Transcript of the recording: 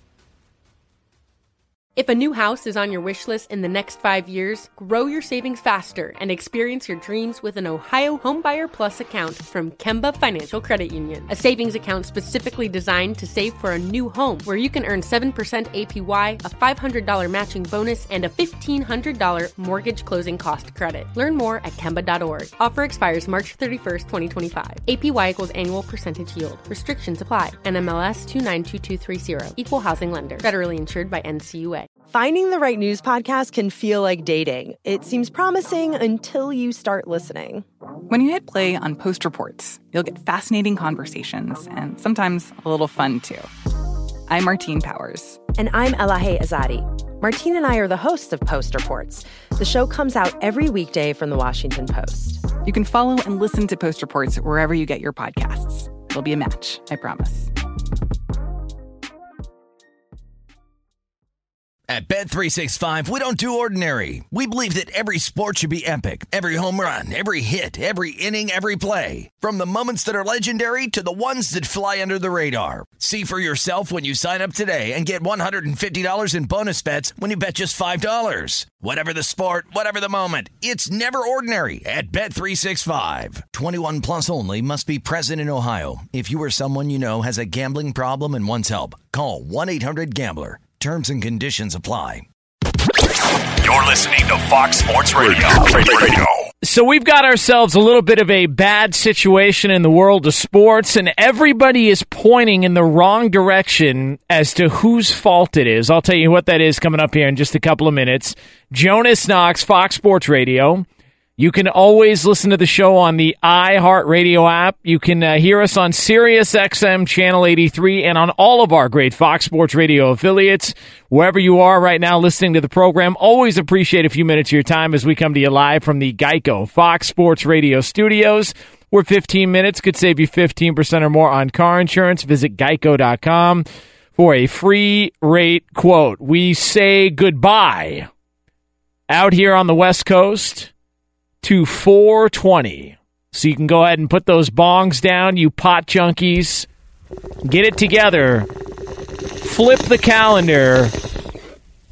If a new house is on your wish list in the next five years, grow your savings faster and experience your dreams with an Ohio Homebuyer Plus account from Kemba Financial Credit Union. A savings account specifically designed to save for a new home where you can earn 7% APY, a $500 matching bonus, and a $1,500 mortgage closing cost credit. Learn more at Kemba.org. Offer expires March 31st, 2025. APY equals annual percentage yield. Restrictions apply. NMLS 292230. Equal housing lender. Federally insured by NCUA. Finding the right news podcast can feel like dating. It seems promising until you start listening. When you hit play on Post Reports, you'll get fascinating conversations and sometimes a little fun too. I'm Martine Powers. And I'm Elahe Izadi. Martine and I are the hosts of Post Reports. The show comes out every weekday from the Washington Post. You can follow and listen to Post Reports wherever you get your podcasts. It'll be a match, I promise. At Bet365, we don't do ordinary. We believe that every sport should be epic. Every home run, every hit, every inning, every play. From the moments that are legendary to the ones that fly under the radar. See for yourself when you sign up today and get $150 in bonus bets when you bet just $5. Whatever the sport, whatever the moment, it's never ordinary at Bet365. 21 plus only must be present in Ohio. If you or someone you know has a gambling problem and wants help, call 1-800-GAMBLER. Terms and conditions apply. You're listening to Fox Sports Radio. Radio. So we've got ourselves a little bit of a bad situation in the world of sports, and everybody is pointing in the wrong direction as to whose fault it is. I'll tell you what that is coming up here in just a couple of minutes. Jonas Knox, Fox Sports Radio. You can always listen to the show on the iHeartRadio app. You can uh, hear us on SiriusXM Channel 83 and on all of our great Fox Sports Radio affiliates. Wherever you are right now listening to the program, always appreciate a few minutes of your time as we come to you live from the Geico Fox Sports Radio studios. Where 15 minutes could save you 15% or more on car insurance. Visit geico.com for a free rate quote. We say goodbye out here on the West Coast to 420. So you can go ahead and put those bongs down, you pot junkies. Get it together. Flip the calendar